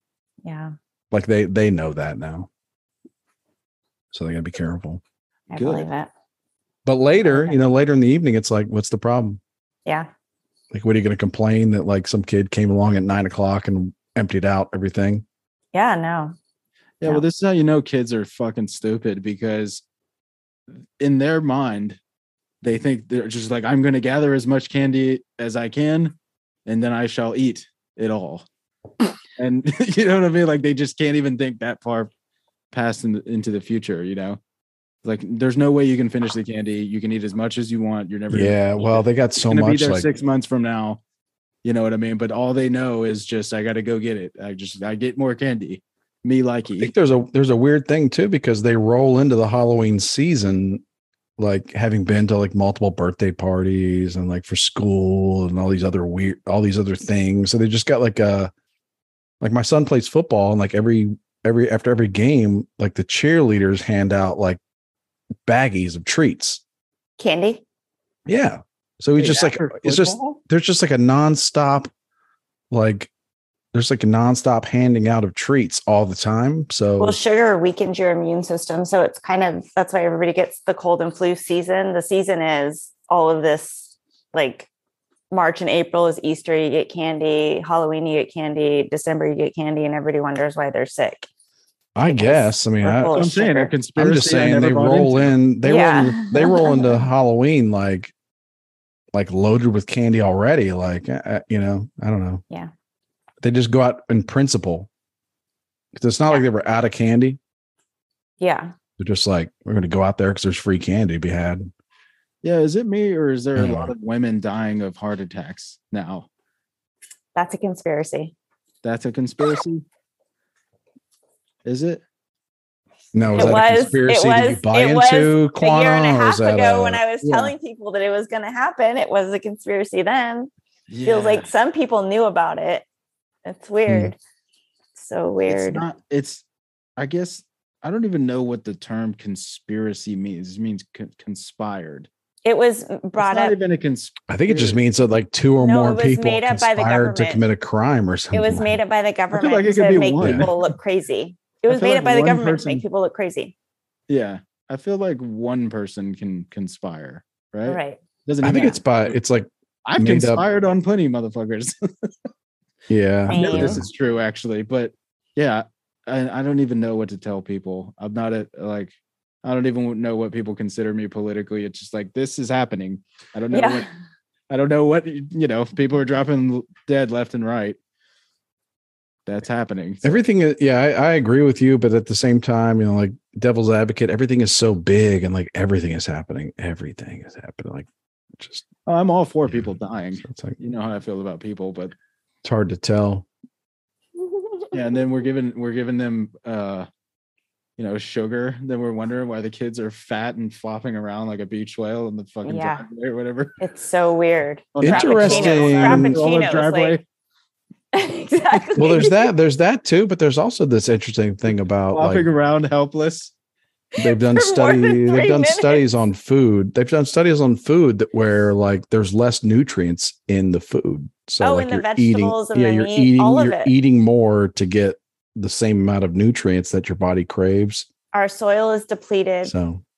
Yeah. Like they they know that now, so they gotta be careful. I Good. believe it. But later, you know, later in the evening, it's like, what's the problem? Yeah. Like, what are you going to complain that like some kid came along at nine o'clock and emptied out everything. Yeah, no. Yeah, Yeah. well, this is how you know kids are fucking stupid because in their mind, they think they're just like, I'm going to gather as much candy as I can and then I shall eat it all. and you know what I mean? Like, they just can't even think that far past in into the future, you know? Like, there's no way you can finish the candy. You can eat as much as you want. You're never. gonna Yeah, finish well, it. they got It's so gonna be much there like six months from now. You know what I mean? But all they know is just I got to go get it. I just I get more candy. Me I likey. think there's a there's a weird thing too because they roll into the Halloween season like having been to like multiple birthday parties and like for school and all these other weird all these other things. So they just got like a like my son plays football and like every every after every game like the cheerleaders hand out like baggies of treats. Candy. Yeah. So he's just like it's just there's just like a nonstop, like there's like a nonstop handing out of treats all the time. So Well, sugar weakens your immune system. So it's kind of that's why everybody gets the cold and flu season. The season is all of this like March and April is Easter, you get candy, Halloween, you get candy, December, you get candy, and everybody wonders why they're sick. I guess I mean I, Well, I'm saying sugar. a I'm conspiracy. I'm just I saying never they bought roll into. in they roll Yeah. in, they roll into Halloween like like loaded with candy already. Like uh, uh, you know I don't know. Yeah. they just go out in principle. 'Cause It's not like they were out of candy. Yeah. They're just like we're going to go out there because there's free candy to be had. Yeah, is it me or is there a Yeah. lot of women dying of heart attacks now? That's a conspiracy. That's a conspiracy. Is it? No, was It that a was- it conspiracy that you was- buy it was into? a year and a Quanah, or half was that ago, a- when I was yeah. telling people that it was going to happen, it was a conspiracy then. Feels Yeah. Hmm. like some people knew about it. It's weird. So it's weird. not it's i guess i don't even know what the term conspiracy means it means con- conspired it was brought it's not up even a cons- I think it just Dude. means that like two or No, more it was people made up by the conspired to government. commit a crime or It something. was made up by the like government it could be to make one. people look crazy. It I was made feel like up by the one government to person- make people look crazy. yeah i feel like one person can conspire right, Right. doesn't I even think it's by it's like i've made up- conspired on plenty motherfuckers yeah. i know this yeah. is true actually but yeah I, I don't even know what to tell people i'm not a like i don't even know what people consider me politically it's just like this is happening i don't know Yeah. what I don't know what you know. People are dropping l- dead left and right. That's happening. Everything is yeah, I, I agree with you, but at the same time, you know, like devil's advocate, everything is so big and like everything is happening. Everything is happening. Like just Oh, I'm all for people dying. so it's like You know how I feel about people, but it's hard to tell. yeah. And then we're giving we're giving them, uh, you know, sugar. Then we're wondering why the kids are fat and flopping around like a beach whale in the fucking Yeah. driveway or whatever. It's so weird. On that- Interesting. Frappuccino- Frappuccinos, Frappuccino's driveway. like- exactly. Well, there's that, there's that too, but there's also this interesting thing Oh, about like flopping around helpless. they've done for more study than they've three done minutes. studies on food they've done studies on food that where like there's less nutrients in the food so Oh, like in you're the eating vegetables and yeah the you're meat, eating all of you're it. eating more to get the same amount of nutrients that your body craves Our soil is depleted. so